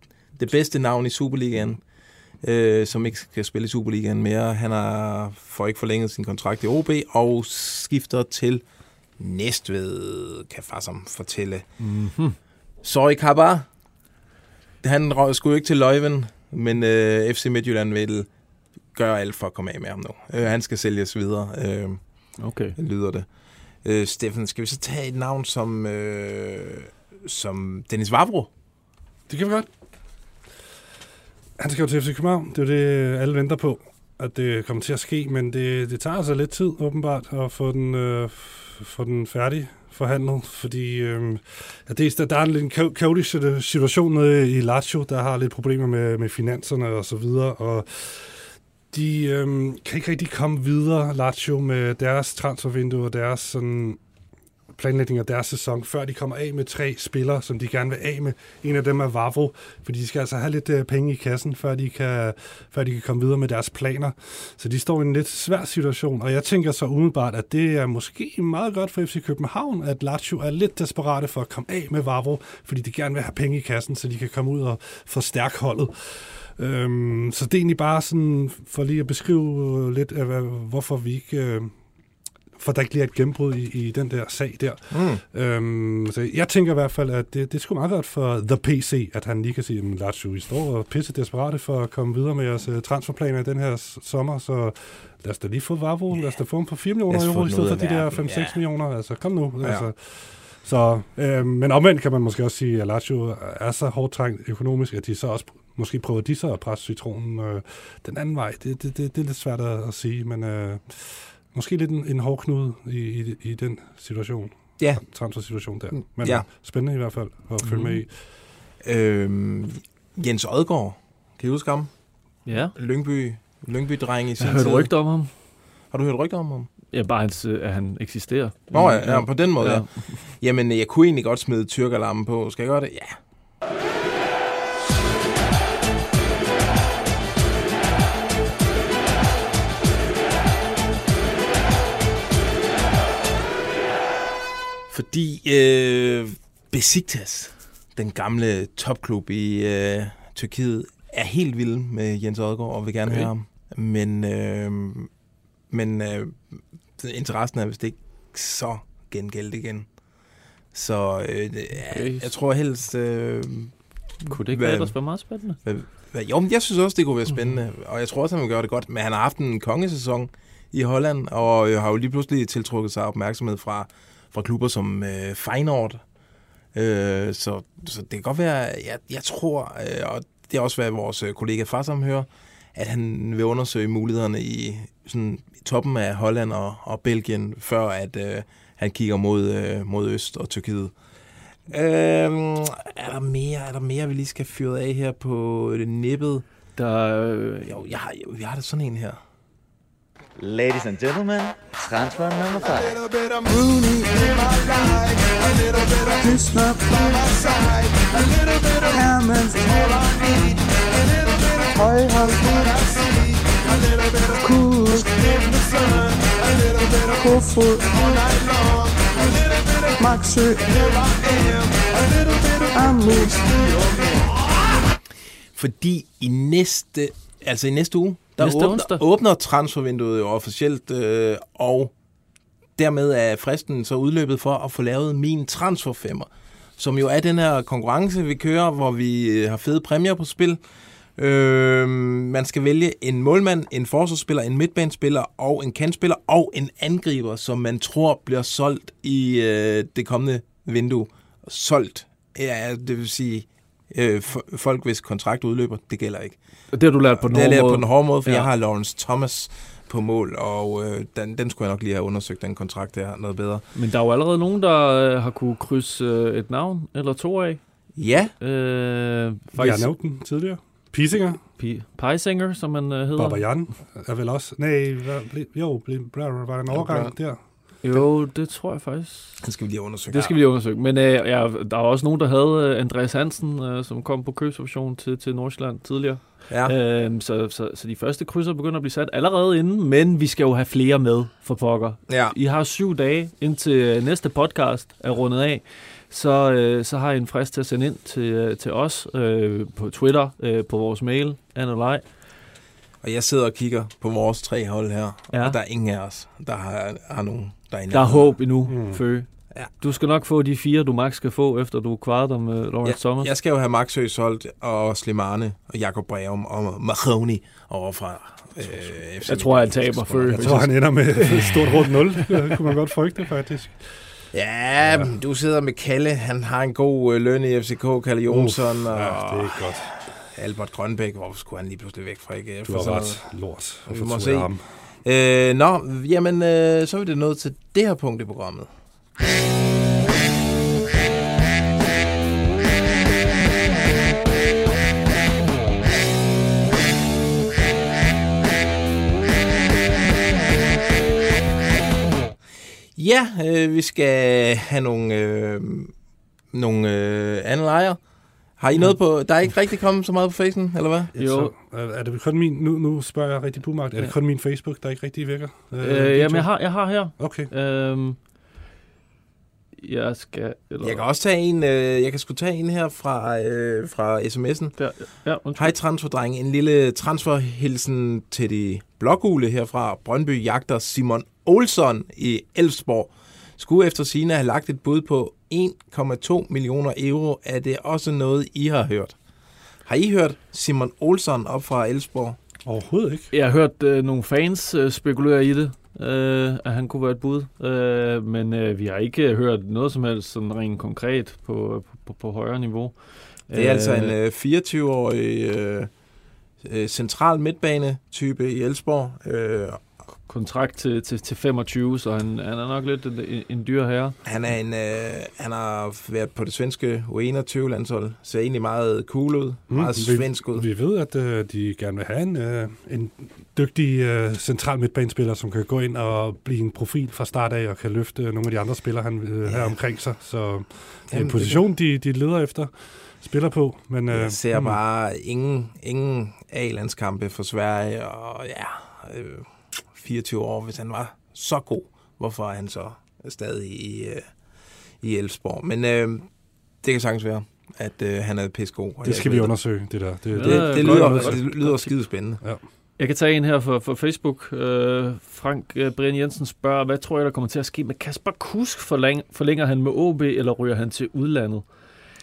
Det bedste navn i Superligaen, øh, som ikke skal spille i Superligaen mere. Han har får ikke forlænget sin kontrakt i OB og skifter til Næstved, kan Fassam fortælle. Mm-hmm. Sorry, Kabar. Han skulle ikke til Løjven, men øh, FC Midtjylland vil gøre alt for at komme af med ham nu. Øh, han skal sælges videre, øh, Okay. lyder det. Øh, Steffen, skal vi så tage et navn som, øh, som Dennis Vavro? Det kan vi godt. Han skal jo til FC København. Det er jo det, øh, alle venter på, at det kommer til at ske, men det, det tager altså lidt tid, åbenbart, at få den, øh, få den færdig forhandlet, fordi øh, ja, det, er- der er en lidt kaotisk situation nede i Lazio, der har lidt problemer med, med finanserne og så videre, og de øh, kan ikke rigtig komme videre, Lazio, med deres transfervindue og deres sådan, planlægning af deres sæson, før de kommer af med tre spillere, som de gerne vil af med. En af dem er Vavro, fordi de skal altså have lidt øh, penge i kassen, før de, kan, før de kan komme videre med deres planer. Så de står i en lidt svær situation, og jeg tænker så umiddelbart, at det er måske meget godt for FC København, at Lazio er lidt desperate for at komme af med Vavro, fordi de gerne vil have penge i kassen, så de kan komme ud og forstærke holdet. Øhm, så det er egentlig bare sådan, for lige at beskrive lidt, af, hvorfor vi ikke... Øh, for der ikke bliver et gennembrud i, i den der sag der. Mm. Øhm, så jeg tænker i hvert fald, at det, det er sgu meget godt for The PC, at han lige kan sige, at Lazio, I står og pisse desperate for at komme videre med jeres uh, transferplaner i den her sommer, så lad os da lige få Vavro, lad os da få ham for 4 millioner euro, i stedet for de der verden, 5-6 ja. millioner. Altså, kom nu. Ja. Altså. Så, øh, men omvendt kan man måske også sige, at Lazio er så hårdt trængt økonomisk, at de så også måske prøver de så at presse citronen øh, den anden vej. Det, det, det, det er lidt svært at, at sige, men øh, måske lidt en, en hård knude i, i, i den situation. Ja. Transfersituation der. Men Ja. spændende i hvert fald at følge med i. Øhm, Jens Odgaard, kan I huske ham? Ja. Lyngby, Lyngby-dreng i sin Jeg har hørt rygter om ham. Har du hørt rygter om ham? Ja, bare hans, øh, at han eksisterer. Nå ja, ja, på den måde, ja. Ja. Jamen, jeg kunne egentlig godt smide tyrkerlammen på. Skal jeg gøre det? Ja. Fordi øh, Besiktas, den gamle topklub i øh, Tyrkiet, er helt vild med Jens Odgaard og vil gerne Okay. have ham. Men, øh, men øh, interessen er vist ikke så gengældt igen. Så øh, Okay. jeg tror helst... Øh, Kunne det ikke Hvad- være, ellers være meget spændende? hvad, hvad, jo, men jeg synes også, det kunne være spændende. Og jeg tror også, han vil gøre det godt. Men han har haft en kongesæson i Holland, og øh, har jo lige pludselig tiltrukket sig opmærksomhed fra, fra klubber som øh, Feyenoord. Øh, så, så det kan godt være, jeg, jeg tror, øh, og det er også, hvad vores øh, kollega Farsam hører, at han vil undersøge mulighederne i, sådan, toppen af Holland og, og Belgien, før at øh, han kigger mod, øh, mod Øst og Tyrkiet. Øhm, er der mere, er der mere, vi lige skal fyre af her på det nippet? Der, øh, Jo, jeg har, jo, jeg har da sådan en her. Ladies and gentlemen, transfer number five. little bit of Rooney in my life, a little bit of Krishna by my side, a little bit of Hammond's all I need, a little bit of Højhold what I see, a little bit of cool in the sun, a little bit of Kofod all night long, a little bit of Maxø, here I am, a little bit of Amus, Fordi i næste, altså i næste uge, der, Næste åbner, onsdag. åbner transfervinduet jo officielt, øh, og dermed er fristen så udløbet for at få lavet min transferfemmer, som jo er den her konkurrence, vi kører, hvor vi øh, har fede præmier på spil. Øh, man skal vælge en målmand, en forsvarsspiller, en midtbanespiller og en kantspiller og en angriber, som man tror bliver solgt i øh, det kommende vindue. Solgt, ja, det vil sige øh, folk, hvis kontrakt udløber, det gælder ikke. det har du lært på den Det er hårde lært måde. på den hårde måde, for Ja. jeg har Lawrence Thomas på mål, og øh, den, den skulle jeg nok lige have undersøgt, den kontrakt der noget bedre. Men der er jo allerede nogen, der øh, har kunne krydse øh, et navn eller to af. Ja, Øh, Jeg faktisk nævnte den tidligere. Pisinger, P- Peisinger, som man øh, hedder. Baba Jan er vel også... Nej, hvad, ble, jo, ble, ble, var der en overgang der? Jo, det tror jeg faktisk. den skal vi lige undersøge. Det skal vi lige undersøge. Men øh, ja, der er også nogen, der havde øh, Andreas Hansen, øh, som kom på købsoption til, til Nordsjælland tidligere. Ja. Øhm, så, så, så de første krydser begynder at blive sat allerede inden, men vi skal jo have flere med for pokker. ja. I har syv dage indtil øh, næste podcast er rundet af. Så, øh, så har I en frist til at sende ind til, øh, til os øh, på Twitter, øh, på vores mail, Annelej. Og jeg sidder og kigger på vores tre hold her, ja. og der er ingen af os, der har, har nogen, der er inde. Der er håb endnu, Mm. mm. Fø. Ja. Du skal nok få de fire, du max skal få, efter du kvarede dig med Lawrence Ja, Thomas. jeg skal jo have Maxø solgt, og Slimane, og Jakob Breum, og Mahoney overfra. Øh, FC Jeg tror, han taber Fø. Jeg tror, han ender med et stort rundt 0. Det kunne man godt frygte, faktisk. Ja, ja, du sidder med Kalle. Han har en god øh, løn i FCK, Kalle Jonsson. Uff, og ja, det er godt. Albert Grønbæk. Hvorfor skulle han lige pludselig væk fra har Og så- ret. Lort. Vi Hvorfor må se. ham? Øh, nå, jamen, øh, så er vi det nået til det her punkt i programmet. Ja, øh, vi skal have nogle, øh, nogle øh, andre lejre. Har I noget på... Der er ikke rigtig kommet så meget på facen, eller hvad? Jo. Så, er er det kun min... Nu, nu spørger jeg rigtig bumagt. Er det kun min Facebook, der ikke rigtig virker? Øh, jamen, jeg har, jeg har her. Okay. Øhm, jeg skal... Eller, Jeg kan også tage en, øh, jeg kan sgu tage en her fra, øh, fra sms'en. Der, ja, undskyld. Hej transferdreng, en lille transferhilsen til de blågule herfra. Brøndby jagter Simon Olsson i Elfsborg. Skulle efter sine have lagt et bud på 1,2 millioner euro. Er det også noget, I har hørt? Har I hørt Simon Olsson op fra Elfsborg? Overhovedet ikke. Jeg har hørt øh, nogle fans øh, spekulere i det, øh, at han kunne være et bud. Øh, men øh, vi har ikke hørt noget som helst sådan rent konkret på, på, på, på højere niveau. Det er altså en øh, 24-årig øh, øh, central midtbane-type i Elfsborg. Øh, kontrakt til, til, til 25, så han, han er nok lidt en, en, en dyr herre. Han, er en, øh, han har været på det svenske U21-landshold. Ser egentlig meget cool ud. Mm, meget vi, svensk ud. Vi ved, at øh, de gerne vil have en, øh, en dygtig øh, central midtbanespiller, som kan gå ind og blive en profil fra start af, og kan løfte nogle af de andre spillere, han øh, Ja. omkring sig. Så det er Jamen, en position, de, de leder efter spiller på. Men, øh, Jeg ser hmm, bare ingen, ingen A-landskampe for Sverige, og ja, øh, 24 år, hvis han var så god, hvorfor er han så stadig i, øh, i Elfsborg. Men øh, det kan sagtens være, at øh, han er pissegod. Det skal vi undersøge, det der. Det, Det, det, det, lyder, det lyder skide spændende. Ja. Jeg kan tage en her for, for Facebook. Øh, Frank øh, Brian Jensen spørger, hvad tror jeg, der kommer til at ske med Kasper Kusk? Forlæng, forlænger han med OB, eller ryger han til udlandet?